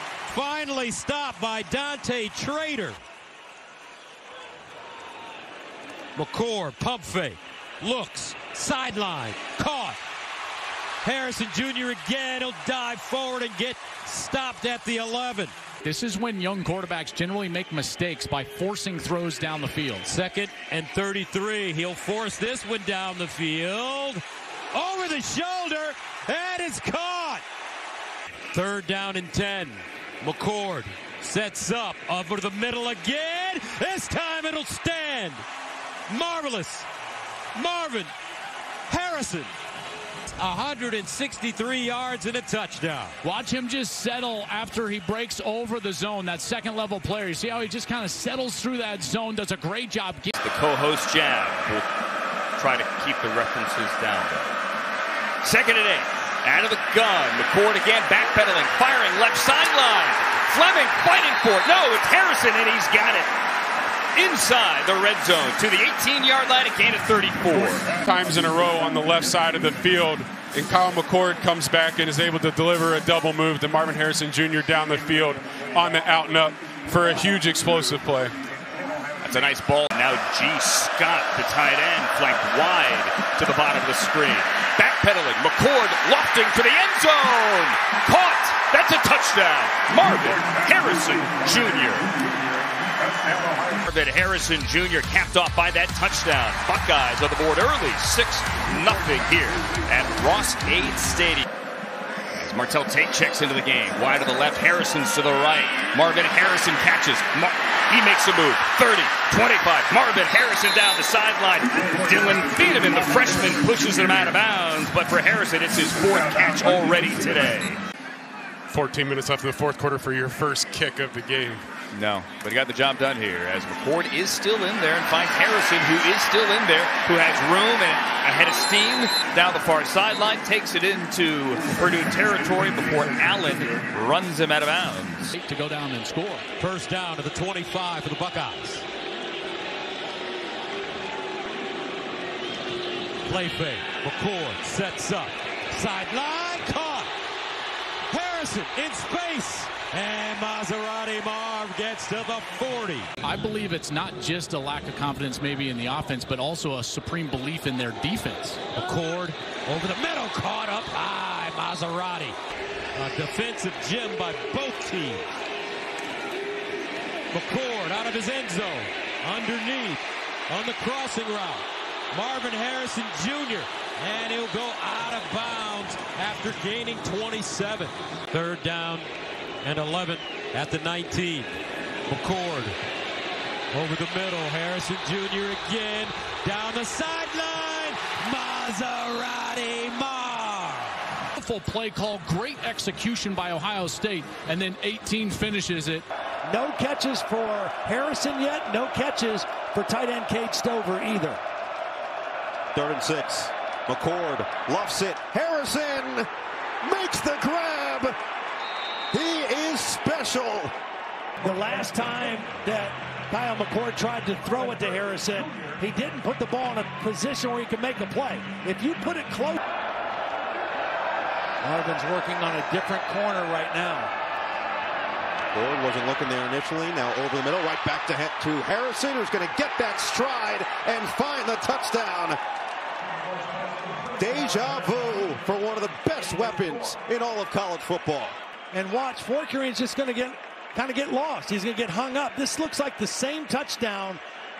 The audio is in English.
Finally stopped by Dante Trader. McCord pump fake, looks, sideline, caught. Harrison Jr. again. He'll dive forward and get stopped at the 11. This is when young quarterbacks generally make mistakes by forcing throws down the field. Second and 33. He'll force this one down the field. Over the shoulder, and it's caught. Third down and 10. McCord sets up over the middle again. This time it'll stand. Marvelous. Marvin Harrison 163 yards and a touchdown. Watch him just settle after he breaks over the zone, that second level player. You see how he just kind of settles through that zone, does a great job. The co-host jab will try to keep the references down. Second and eight. Out of the gun. McCord again backpedaling, firing left sideline. Fleming fighting for it. No, it's Harrison, and he's got it inside the red zone to the 18-yard line, a gain of 34. Times in a row on the left side of the field, and Kyle McCord comes back and is able to deliver a double move to Marvin Harrison Jr. down the field on the out and up for a huge explosive play. That's a nice ball. Now Gee Scott, the tight end, flanked wide to the bottom of the screen. Backpedaling, McCord lofting for the end zone. Caught. That's a touchdown. Marvin Harrison Jr. Marvin Harrison Jr. capped off by that touchdown. Buckeyes on the board early, 6 nothing here at Ross-Ade Stadium. As Carnell Tate checks into the game. Wide to the left, Harrison's to the right. Marvin Harrison catches. Mar he makes a move. 30, 25. Marvin Harrison down the sideline. Dillon Thieneman, the freshman, pushes him out of bounds. But for Harrison, it's his fourth catch already today. 14 minutes left in the fourth quarter for your first kick of the game. No, but he got the job done here as McCord is still in there and finds Harrison, who is still in there, who has room and ahead of steam down the far sideline, takes it into Purdue territory before Allen runs him out of bounds. To go down and score. First down to the 25 for the Buckeyes. Play fake. McCord sets up. Sideline caught. Harrison in space. And Maserati Marv gets to the 40. I believe it's not just a lack of confidence maybe in the offense, but also a supreme belief in their defense. McCord over the middle, caught up high. Maserati. A defensive gem by both teams. McCord out of his end zone. Underneath on the crossing route. Marvin Harrison Jr. And he'll go out of bounds after gaining 27. Third down and 11 at the 19. McCord over the middle. Harrison Jr. again down the sideline. Maserati Mar. Full play call, great execution by Ohio State, and then 18 finishes it. No catches for Harrison yet. No catches for tight end Cade Stover either. Third and six. McCord luffs it. Harrison makes the grab. Special. The last time that Kyle McCord tried to throw it to Harrison, he didn't put the ball in a position where he could make a play. If you put it close. Marvin's working on a different corner right now. Ford wasn't looking there initially. Now over the middle, right back to, to Harrison, who's going to get that stride and find the touchdown. Deja vu for one of the best weapons in all of college football. And watch, Forkurian's just going to get kind of get lost. He's going to get hung up. This looks like the same touchdown